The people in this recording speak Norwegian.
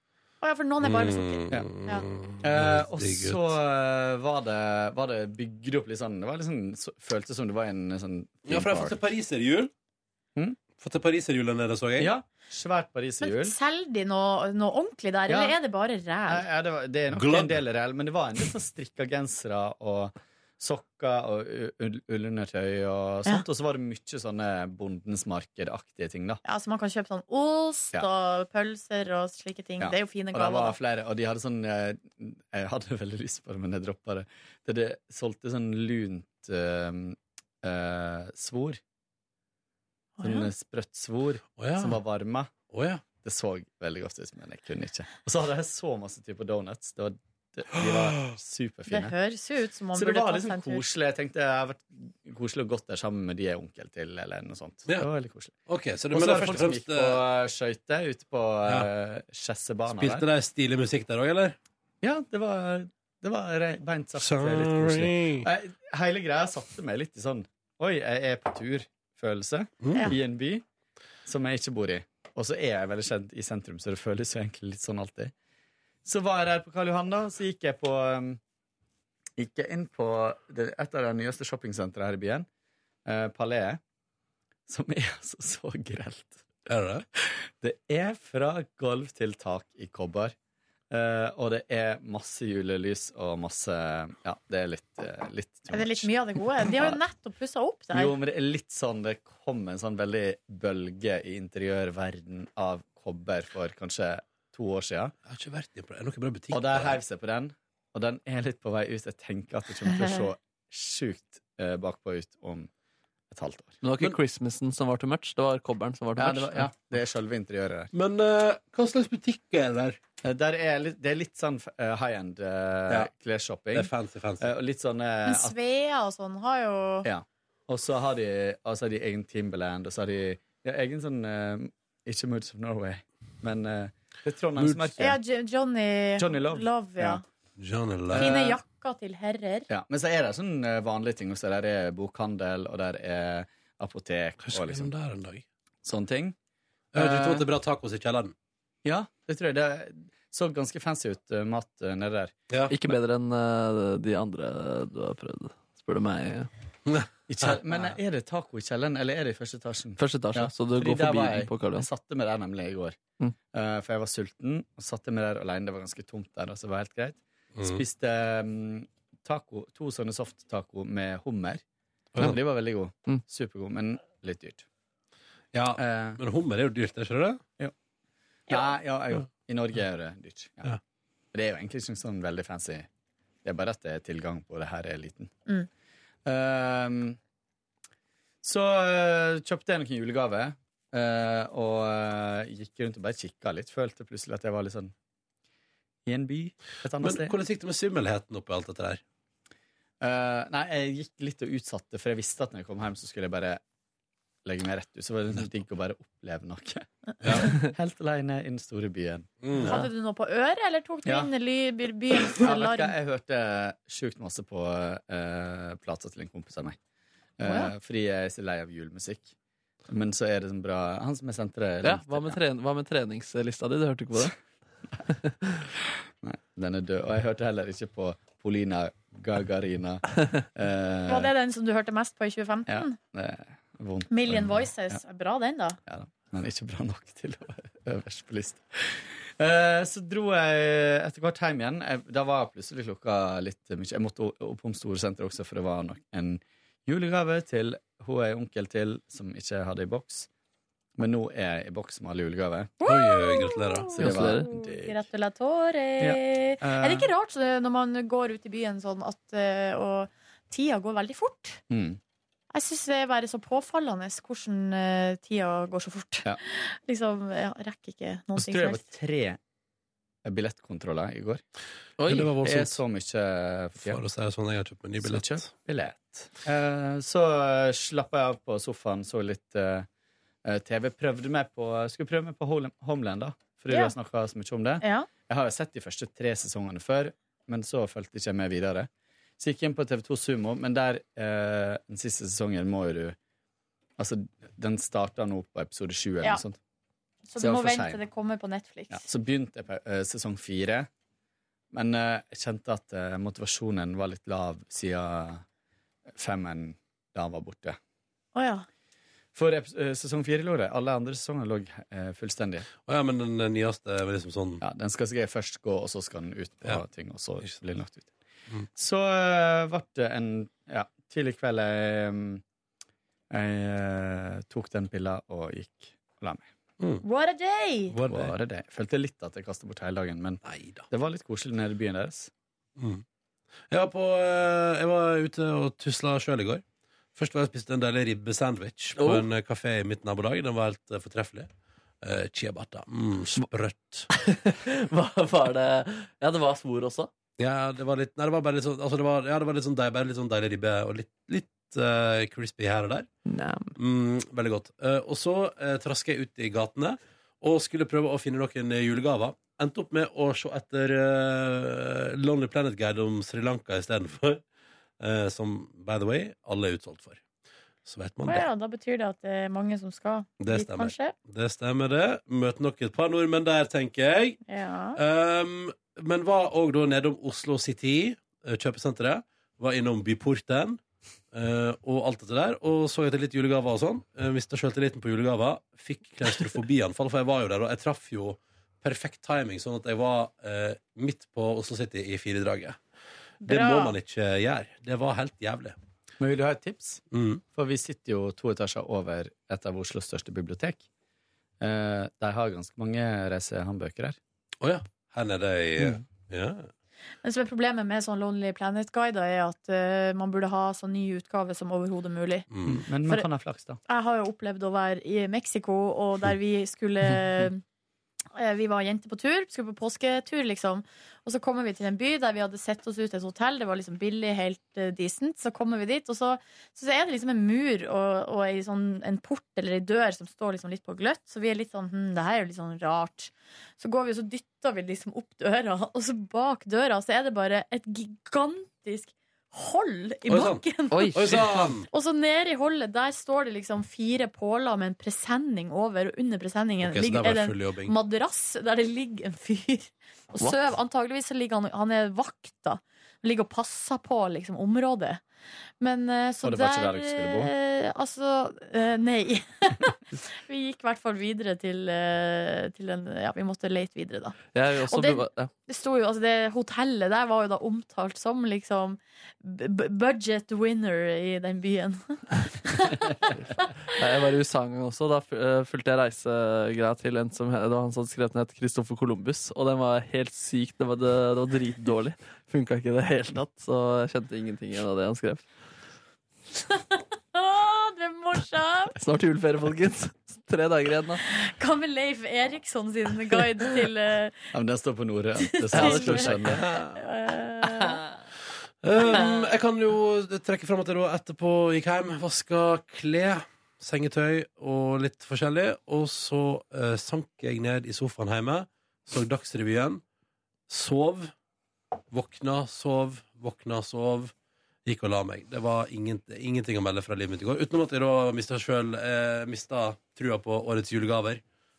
Å ja, for noen er bare liksom med sukker. Ja. Mm. Eh, og Digg ut. så eh, var det, var det bygd opp litt sånn Det var litt sånn, så, føltes som det var en sånn Ja, for jeg har fått til pariserhjul. Mm. Fått til pariserhjul der nede, så jeg. Ja, svært pariserhjul. Men selger de noe, noe ordentlig der, Ja. eller er det bare ræl? Nei, ja, det, var, det er nok Glad. en del reell, men det var en del sånn strikka gensere og sokker og u- ull- ullundertøy og sånt. Og så var det mye sånne Bondens marked-aktige ting, da. Ja, så man kan kjøpe sånn ost Ja. og pølser og slike ting. Ja. Det er jo fine Og det gaver. var da. flere, og de hadde sånn eh, Jeg hadde veldig lyst på det, men jeg droppa det. Det de solgte sånn lunt eh, eh, svor. Å, Sånn ja. sprøtt svor Å ja. som var varma. Å ja. Det så veldig godt ut, men jeg kunne ikke. Og så hadde jeg så masse typer donuts. Det var, det, de var Det superfine. høres jo ut som man Så det burde tatt var seg liksom en tur. koselig. Jeg tenkte jeg har vært koselig og godt der sammen med de jeg er onkel til, eller noe sånt. Ja. Det var veldig koselig. OK, så det, Og men så det var er det først og folk som gikk fremst på eh, skøyter ute på Ja. eh, Skjessebanen Spilte der. de stilig musikk der òg, eller? Ja, det var, det var re- beint sagt eh, litt koselig. Jeg, hele greia satte meg litt i sånn Oi, jeg er på tur-følelse Mm. i en by som jeg ikke bor i. Og så er jeg veldig kjent i sentrum, så det føles jo egentlig litt sånn alltid. Så var jeg der på Karl Johan, da, så gikk jeg på um, Gikk jeg inn på det, et av de nyeste shoppingsentrene her i byen, eh, Palais, som er altså så grelt. Er det det? Det er fra gulv til tak i kobber. Eh, og det er masse julelys og masse Ja, det er litt, eh, litt too Er det litt much. mye av det gode? De har jo nettopp pussa opp det Jo, her. men det er litt sånn Det kom en sånn veldig bølge i interiørverden av kobber for kanskje to år siden. Jeg har ikke vært i på det. Er det noen bra butikk? Og der der? heiv seg på den. Og den er litt på vei ut. Jeg tenker at det kommer til å se sjukt eh, bakpå ut om et halvt år. Men det var ikke Men- Christmasen som var too much, det var kobberen som var too Ja, much. det, var, ja, det er selve interiøret der. Men eh, hva slags butikk er det der? Eh, Der er litt, det er litt sånn eh, high end eh, Ja. klesshopping. Det er fancy, fancy. Eh, og litt sånn eh, Men at, Svea og sånn har jo Ja. Og så har de, og så har de egen Timberland, og så har de Ja, egen sånn eh, Ikke Moods of Norway, men eh, det er Trondheims merke. Ja, Jo- Johnny, Johnny Love. Eh. ja. Johnny Love. Fine jakker til herrer. Ja, men så er det sånn eh, vanlige ting også. Der er bokhandel, og der er apotek Kanskje og vi liksom liksom der en dag. Eh, sånne ting. Jeg hørte rykte om at det er bra tacos i kjelleren. Ja, det tror jeg. Det så ganske fancy ut, eh, mat eh, nede der. Ikke bedre enn eh, de andre du har prøvd, spør du meg. I kjell- Men eh, er det taco i kjelleren, eller er det i første etasjen? Første etasje, Ja, så du fordi går der forbi var den jeg. på Karl Jeg Johan. satte meg der nemlig i går. Mm. Eh, for jeg var sulten, og satte meg der alene. Det var ganske tomt der, altså det var helt greit. Mm. Spiste mm, taco, to sånne soft-taco med hummer. Ja. Og De var veldig gode. Mm. Supergode, men litt dyrt. Ja, Eh, men hummer er jo dyrt, er ikke det? Nei, ja, jo. I Norge er det dyrt. Ja. Ja. Det er jo egentlig ikke sånn veldig fancy. Det er bare at det er tilgang på det her er liten. Mm. Ehm, så eh, kjøpte jeg noen julegaver, eh, og eh, gikk rundt og bare kikka litt. Følte plutselig at jeg var litt sånn i en by et annet Men sted. hvordan gikk det med svimmelheten oppi alt dette der? Eh, nei, jeg gikk litt og utsatte, for jeg visste at når jeg kom hjem, så skulle jeg bare legge meg rett ut. Så var det litt digg å bare oppleve noe. Helt aleine i den store byen. Mm. Hadde du noe på øret, eller tok du Ja. inn ly- by- byens Ja, vet du hva? larm? Jeg hørte sjukt masse på eh, plata til en kompis av meg. Eh, Å, Fordi jeg er så lei av julemusikk. Men så er det sånn bra Han som jeg sendte det Ja, link til, hva med, tren hva med treningslista di? Du hørte ikke på det? Nei, Den er død. Og jeg hørte heller ikke på Polina Gagarina. Eh, Var det den som du hørte mest på i 2015? Ja, det er vondt. Million Men- Voices. Bra den, da. men ikke bra nok til å være øverst på lista. Eh, så dro jeg etter hvert hjem igjen. Jeg, da var plutselig klokka litt mye. Jeg måtte o- opp om Storsenteret også, for det var nok en julegave til hun jeg er onkel til, som ikke jeg hadde i boks. Men nå er jeg i boks med alle julegaver. Oi, oi, gratulerer. Så det var Gratulerer. digg. Gratulatore. Er det ikke rart så det, når man går ut i byen sånn at eh, og tida går veldig fort? Mm. Jeg syns det er bare så påfallende hvordan eh, tida går så fort. Ja. Liksom, jeg rekker ikke Og noen så ting tror som jeg det helst. var tre billettkontroller i går. Oi, det var Det er voldsomt. så mye for tida. For å si det sånn, jeg har kjøpt meg ny billett. Så kjøp billett. Eh, så eh, slappa jeg av på sofaen, så litt eh, eh, TV. Prøvde meg på, skulle prøve meg på Hol- Homeland, da, fordi Ja. du har snakka så mye om det. Ja. Jeg har jo sett de første tre sesongene før, men så fulgte ikke jeg med videre. Så gikk jeg inn på TV2 Sumo, men der eh, den siste sesongen må jo du Altså, den starta nå på episode sju, eller Ja. noe sånt. Så Så du jeg var må for vente sein. til det kommer på Netflix. Ja, så begynte jeg på eh, sesong fire, men eh, jeg kjente at eh, motivasjonen var litt lav siden femmeren da var borte. Å ja. For eps- eh, sesong fire lå det. Alle andre sesonger lå eh, fullstendig. Å ja, men den den nyeste er vel liksom sånn Ja, den skal sikkert først gå, og så skal den ut på Ja. ting, og så Ikke sant. blir den lagt ut. Mm. Så eh, ble det en ja, tidlig kveld jeg, mm, jeg eh, tok den pilla og gikk og la meg. What a day! Var det? Bare det. Jeg følte litt at jeg kastet bort hele dagen, men Nei da. det var litt koselig nede i byen deres. Mm. Jeg, var på, eh, jeg var ute og tusla sjøl i går. Først var jeg og spiste en deilig ribbesandwich på Oh. en eh, kafé i mitt nabolag. Den var helt eh, fortreffelig. Uh, Ciabatta. Mm, sprøtt. Hva var det? Ja, det var svor også. Ja, det var litt Nei, det var bare litt sånn altså det var, Ja, det var litt sånn deig, bare litt sånn deilig ribbe og litt, litt eh, crispy her og der. Mm, veldig godt. Eh, og så uh, traska jeg ut i gatene og skulle prøve å finne noen eh, julegaver. Endte opp med å se etter eh, Lonely Planet Guide om Sri Lanka istedenfor. Uh, som, by the way, alle er utsolgt for. Så vet man Å det. ja, da betyr det at det er mange som skal Det dit, stemmer. kanskje. Det stemmer, det. Møter nok et par nordmenn der, tenker jeg. Ja. Um, men var òg da nedom Oslo City, eh, kjøpesenteret. Var innom Byporten eh, og alt dette der. Og så etter litt julegaver og sånn. Uh, Mista sjøltilliten på julegaver. Fikk klaustrofobianfall, for jeg var jo der, og jeg traff jo perfekt timing, sånn at jeg var eh, midt på Oslo City i firedraget. Det Bra. må man ikke gjøre. Det var helt jævlig. Men vil du ha et tips? Mm. For vi sitter jo to etasjer over et av Oslos største bibliotek. Eh, de har ganske mange reisehåndbøker her. Å ja. Her nede i Mm. ja. Men som er problemet med sånn Lonely Planet-guider, er at eh, man burde ha så ny utgave som overhodet mulig. mm. Men man For- kan ha flaks, da. Jeg har jo opplevd å være i Mexico, og der vi skulle eh, vi var jenter på tur, skulle på påsketur, liksom. Og så kommer vi til en by der vi hadde sett oss ut et hotell. Det var liksom billig, helt eh, decent. Så kommer vi dit, og så, så er det liksom en mur og, og ei sånn, en port eller ei dør som står liksom litt på gløtt. Så vi er litt sånn hm, det her er jo litt sånn rart. Så går vi og så dytter vi liksom opp døra, og så bak døra så er det bare et gigantisk hold i Oi, sann. bakken. Oi, Oi shit. sann! Og så nede i holdet, der står det liksom fire påler med en presenning over, og under presenningen Ok, så ligger, der var er det det en full jobbing. madrass der det ligger en fyr og What? søv. Antageligvis så ligger han, han er vakt, da. Han ligger og passer på liksom området. Men eh, så Og det var ikke der, der dere skulle bo? eh, Altså, eh, nei. vi gikk i hvert fall videre til, eh, til en Ja, vi måtte lete videre, da. Jeg vil også Og det- beva- ja. Det sto jo, altså det hotellet der var jo da omtalt som liksom b- b- budget winner i den byen. Nei, Jeg var i USA en gang også. Da fu- eh, fulgte jeg reisegreia til en som het- det var han som hadde skrevet ned Christopher Columbus. Og den var helt syk. Det var, det, det var dritdårlig. Funka ikke i det hele tatt. Så jeg kjente ingenting igjen av det han skrev. Å, det er morsomt! Snart juleferie, folkens. Tre dager igjen, da. Hva med Leif Eriksson sin guide til eh, Ja, men den står på Norrøn. Det Ja, skal det du skjønner jeg. skjønne. eh, Um, jeg kan jo trekke fram at jeg da etterpå gikk hjem, vaska klær, sengetøy og litt forskjellig. Og så eh, sank jeg ned i sofaen hjemme, så Dagsrevyen, sov, våkna, sov, våkna, sov. Gikk og la meg. Det var ingen, ingenting å melde fra livet mitt i går. Utenom at jeg da mista sjøl eh, mista trua på årets julegaver.